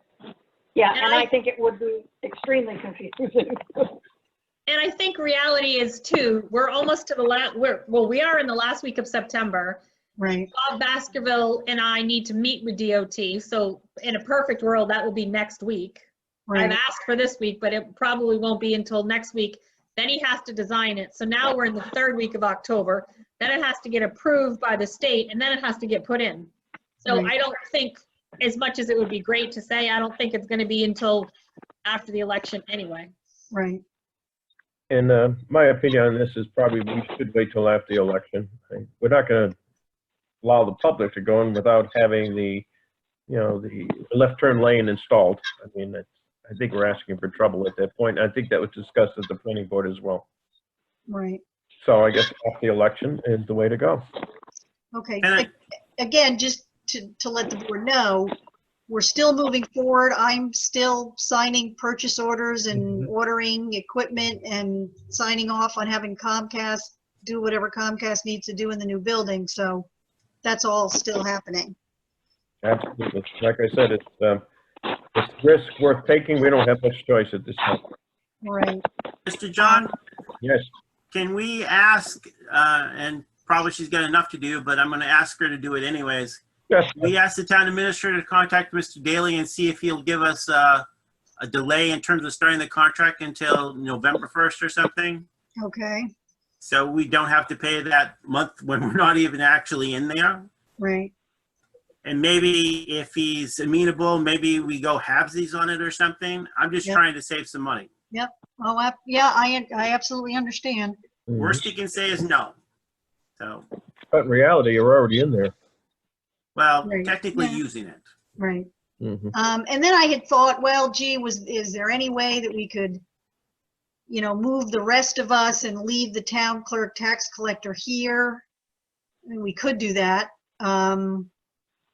Yeah, And and I- I think it would be extremely confusing. And I think reality is too, we're almost to the last, we're, well, we are in the last week of September. Right. Bob Baskerville and I need to meet with DOT, so in a perfect world, that will be next week. I've Right. asked for this week, but it probably won't be until next week. Then he has to design it. So now we're in the third week of October. Then it has to get approved by the state and then it has to get put in. So Right. I don't think, as much as it would be great to say, I don't think it's gonna be until after the election anyway. Right. And uh, my opinion on this is probably we should wait till after the election. I- We're not going to allow the public to go in without having the, you know, the left turn lane installed. I mean, that's- I think we're asking for trouble at that point. I think that was discussed at the planning board as well. Right. So I guess after the election is the way to go. Okay. And I- Again, just to, to let the board know, we're still moving forward. I'm still signing purchase orders and ordering equipment and signing off on having Comcast do whatever Comcast needs to do in the new building. So that's all still happening. Absolutely. Like I said, it's, um, it's risk worth taking. We don't have much choice at this time. Right. Mr. John, Yes, can we ask, uh, and probably she's got enough to do, but I'm gonna ask her to do it anyways. yes, We asked the town administrator to contact Mr. Daly and see if he'll give us, uh, a delay in terms of starting the contract until November first or something. Okay. So we don't have to pay that month when we're not even actually in there. Right. And maybe if he's amenable, maybe we go halvesies on it or something. I'm just Yeah. trying to save some money. Oh, I- yeah, I, I absolutely understand. Worst he can say is no. So, but in reality, you're already in there. well, Right. technically Yeah. using it. Right. Mhm. Um, and then I had thought, well, gee, was, is there any way that we could, you know, move the rest of us and leave the town clerk tax collector here? And we could do that. Um,